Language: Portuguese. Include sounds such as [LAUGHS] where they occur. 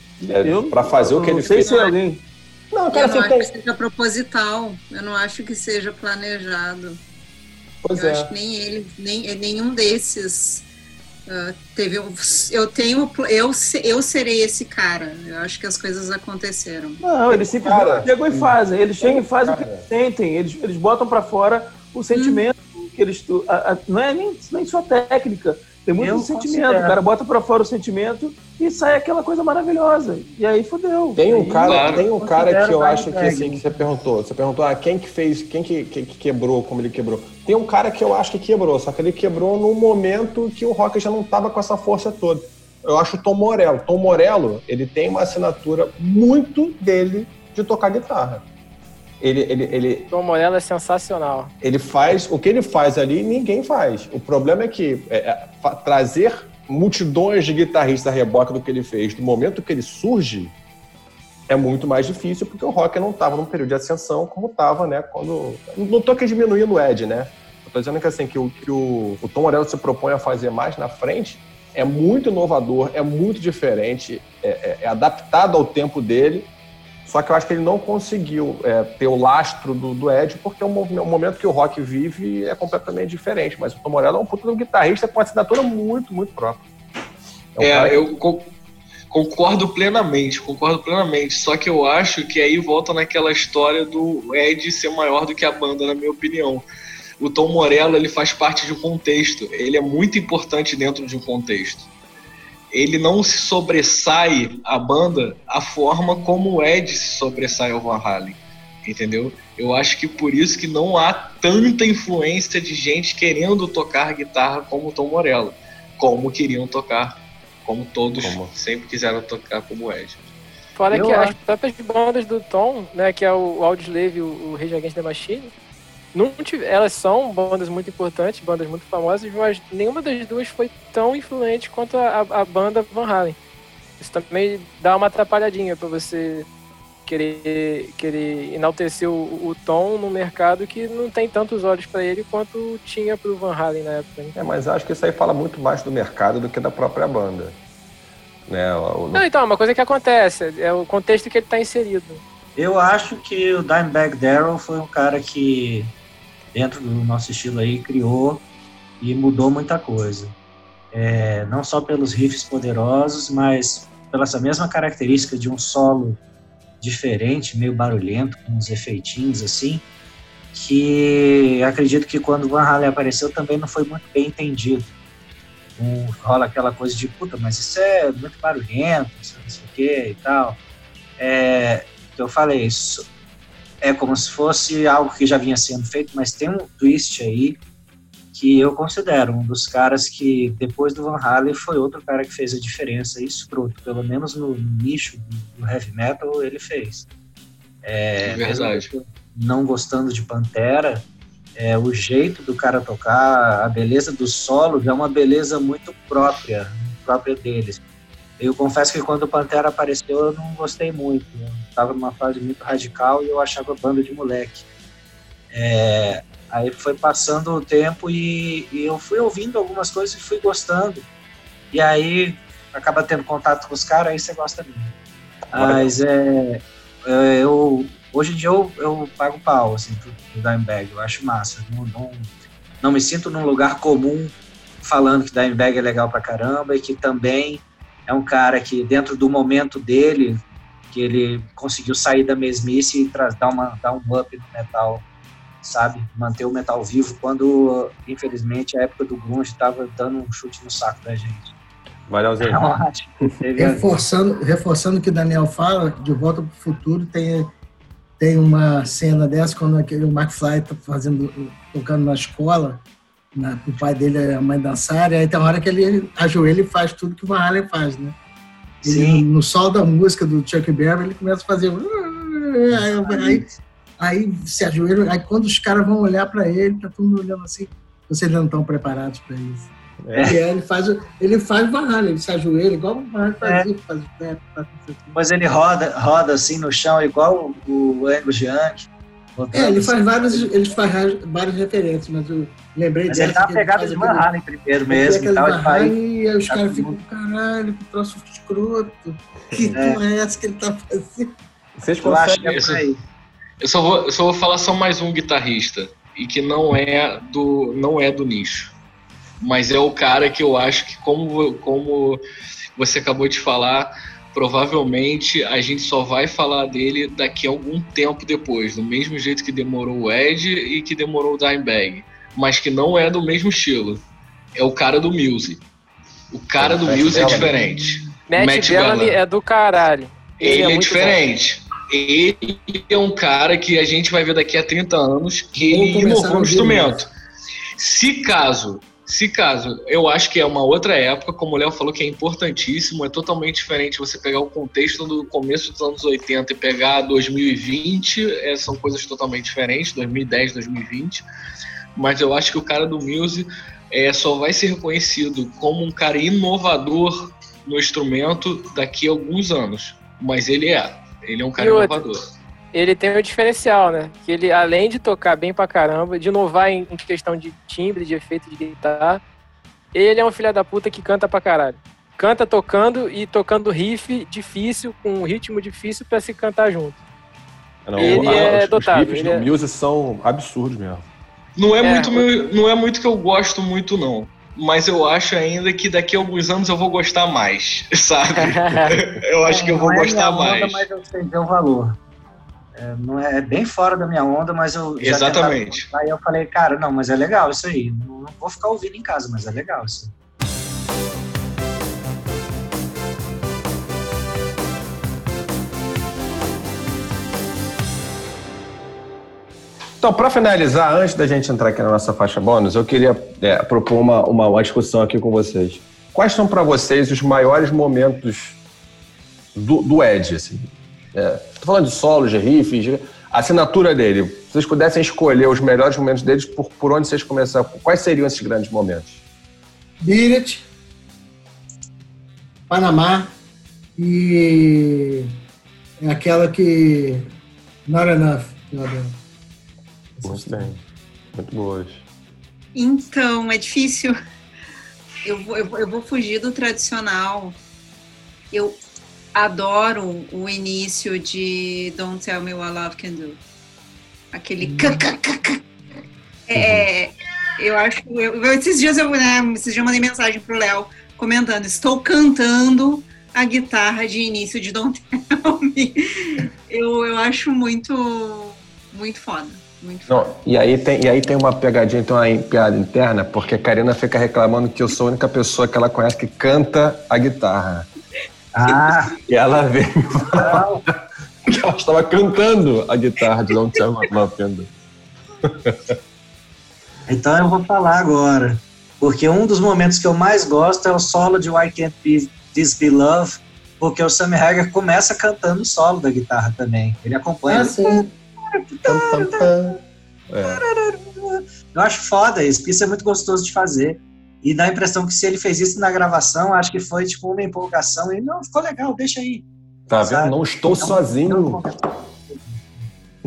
é. é pra fazer o que não ele sei fez. se é alguém. Não, Eu cara, não você acho tem. que seja proposital. Eu não acho que seja planejado. Pois eu é. acho que nem ele, nem nenhum desses ah, teve. Eu tenho, eu, eu serei esse cara. Eu acho que as coisas aconteceram. Não, eles simplesmente Cara, chegam e fazem. Eles chegam e fazem o que cara. eles sentem. Eles, eles botam pra fora o sentimento que eles. a- a- não é nem, nem só técnica. Tem muito Eu sentimento. considero. O cara bota pra fora o sentimento e sai aquela coisa maravilhosa. E aí fodeu. Tem um Aí- cara, Claro. tem um cara que eu acho que assim, que você perguntou, você perguntou, ah, quem que fez, quem que, que, que quebrou, como ele quebrou. Tem um cara que eu acho que quebrou, só que ele quebrou num momento que o rock já não tava com essa força toda. Eu acho o Tom Morello. Tom Morello, ele tem uma assinatura muito dele de tocar guitarra. Ele, ele, ele, Tom Morello é sensacional. ele faz o que ele faz ali ninguém faz. O problema é que é, é, trazer multidões de guitarristas a reboque do que ele fez no momento que ele surge é muito mais difícil porque o rock não estava num período de ascensão como estava, né? Quando não tô aqui diminuindo o Ed, né? Eu tô dizendo que assim que o que o, o Tom Morello se propõe a fazer mais na frente é muito inovador, é muito diferente, é, é- é adaptado ao tempo dele Só que eu acho que ele não conseguiu é, ter o lastro do, do Ed, porque o, mo- o momento que o rock vive é completamente diferente. Mas o Tom Morello é um puta de um guitarrista com uma assinatura muito, muito própria. um cara É, que- eu co- concordo plenamente, concordo plenamente. Só que eu acho que aí volta naquela história do Ed ser maior do que a banda, na minha opinião. O Tom Morello ele faz parte de um contexto. Ele é muito importante dentro de um contexto. Ele não se sobressai a banda a forma como o Ed se sobressai ao Van Halen, entendeu? Eu acho que por isso que não há tanta influência de gente querendo tocar guitarra como o Tom Morello, como queriam tocar como todos Como? sempre quiseram tocar como o Ed. Fora Eu que as próprias bandas do Tom, né, que é o Audioslave e o, o Rage Against the Machine, não tive- elas são bandas muito importantes, bandas muito famosas, mas nenhuma das duas foi tão influente quanto a, a- banda Van Halen. Isso também dá uma atrapalhadinha pra você querer, querer enaltecer o, o Tom no mercado que não tem tantos olhos pra ele quanto tinha pro Van Halen na época. né? É, mas acho que isso aí fala muito mais do mercado do que da própria banda. Né? O- o- Não, então, uma coisa que acontece, é o contexto que ele tá inserido. Eu acho que o Dimebag Darrell foi um cara que, dentro do nosso estilo aí, criou e mudou muita coisa. É, não só pelos riffs poderosos, mas pela essa mesma característica de um solo diferente, meio barulhento, com uns efeitinhos assim, que acredito que quando o Van Halen apareceu também não foi muito bem entendido. Um, rola aquela coisa de, puta, mas isso é muito barulhento, isso não sei o que e tal. É, eu falei, isso é como se fosse algo que já vinha sendo feito, mas tem um twist aí que eu considero um dos caras que, depois do Van Halen, foi outro cara que fez a diferença, isso pelo menos no nicho do, heavy metal, ele fez. É verdade. mesmo Não gostando de Pantera, é, o jeito do cara tocar, a beleza do solo, é uma beleza muito própria, própria deles. Eu confesso que quando o Pantera apareceu, eu não gostei muito. Eu estava numa fase muito radical e eu achava banda de moleque. É, aí foi passando o tempo e, e, eu fui ouvindo algumas coisas e fui gostando. E aí acaba tendo contato com os caras, aí você gosta mesmo. Mas é, eu hoje em dia eu, eu pago pau assim, pro, pro Dimebag, eu acho massa. Não, não, não me sinto num lugar comum falando que Dimebag é legal pra caramba e que também é um cara que dentro do momento dele que ele conseguiu sair da mesmice e traz, dar, uma, dar um up no metal, sabe? Manter o metal vivo quando, infelizmente, a época do grunge estava dando um chute no saco da gente. Então, [LAUGHS] acho que teve- Reforçando, reforçando o que o Daniel fala, de Volta para o Futuro tem, tem uma cena dessa quando aquele, o McFly está fazendo, tocando na escola, na, o pai dele e a mãe dançarem, aí tem uma hora que ele ajoelha e faz tudo que o Van Halen faz, né? Ele, Sim. no sol da música do Chuck Berry, ele começa a fazer... Aí, aí, aí se ajoelha, aí quando os caras vão olhar para ele, tá todo mundo olhando assim, vocês não estão preparados para isso. É. E aí ele faz, o- ele faz Van Halen, ele se ajoelha, igual o Van Halen fazia, faz o pé, faz o. Depois ele roda, roda assim no chão, igual o, o Angus Young. É, ele faz várias, ele faz várias referências, mas eu lembrei Mas ele dessa tá que pegado de Van aquele- primeiro ele mesmo e tal. Ele Halen e aí os tá caras ficam, caralho, que troço escroto. Que É. porra é essa que ele tá fazendo? Vocês eu conseguem. é por aí. Eu só vou, eu só vou falar só mais um guitarrista e que não é do não é do nicho, mas é o cara que eu acho que como como você acabou de falar, provavelmente a gente só vai falar dele daqui a algum tempo depois, do mesmo jeito que demorou o Ed e que demorou o Dimebag, mas que não é do mesmo estilo. É o cara do Muse. O cara do Matt Muse é diferente. Matt, Matt Bellamy Bellamy. é do caralho. Ele, é, muito diferente. Ele é um cara que a gente vai ver daqui a 30 anos que ele inovou no ouvir instrumento. Se caso, se caso, eu acho que é uma outra época, como o Léo falou, que é importantíssimo, é totalmente diferente você pegar o contexto do começo dos anos 80 e pegar 2020, é, são coisas totalmente diferentes, 2010, 2020. Mas eu acho que o cara do Muse é, só vai ser reconhecido como um cara inovador no instrumento daqui a alguns anos. Mas ele é. Ele é um cara E inovador. Ele tem um diferencial, né? Que ele, além de tocar bem pra caramba, de inovar em, questão de timbre, de efeito de guitarra, ele é um filho da puta que canta pra caralho. canta tocando e tocando riff difícil, com um ritmo difícil pra se cantar junto. Não, Ele a- é os, dotável, Os riffs ele do é- Muse são absurdos mesmo. Não é, É, muito meu- não é muito que eu gosto muito, não. Mas eu acho ainda que daqui a alguns anos eu vou gostar mais, [LAUGHS] sabe? [LAUGHS] eu acho que eu vou é gostar onda, mais. mas eu sei ver o valor. É, não é, é bem fora da minha onda, mas eu já Exatamente. Aí eu falei, cara, não, mas é legal isso aí. Não, não vou ficar ouvindo em casa, mas é legal isso. Então, para finalizar, antes da gente entrar aqui na nossa faixa bônus, eu queria é, propor uma, uma, uma discussão aqui com vocês. Quais são para vocês os maiores momentos do, do Ed? Assim? Estou falando de solos, de riffs, de a assinatura dele. Se vocês pudessem escolher os melhores momentos deles, por, por onde vocês começaram? Quais seriam esses grandes momentos? Beat Panamá e é aquela que Not Enough. Muito bem. Muito boas. Então, é difícil. Eu vou, eu, eu vou fugir do tradicional. Eu adoro o início de Don't Tell Me What Love Can Do. Aquele. kkk. [LAUGHS] É, eu acho. Eu- esses dias eu, né, esses dias eu mandei mensagem pro Léo comentando: estou cantando a guitarra de início de Don't Tell Me. [LAUGHS] Eu, eu acho muito, muito foda. Muito. Não, e aí tem, e aí tem uma pegadinha, tem uma piada interna, porque a Karina fica reclamando que eu sou a única pessoa que ela conhece que canta a guitarra. Ah, E ela veio me falar [LAUGHS] que ela estava cantando a guitarra de Don't Tell Me Love [LAUGHS] então eu vou falar agora. Porque um dos momentos que eu mais gosto é o solo de Why Can't Be, This Be Love, porque o Sammy Hagar começa cantando o solo da guitarra também. Ele acompanha. Ah, sim. É. Eu acho foda isso, porque isso é muito gostoso de fazer. E dá a impressão que se ele fez isso na gravação, acho que foi tipo uma empolgação. E não, ficou legal, deixa aí. Tá vendo? Não estou sozinho.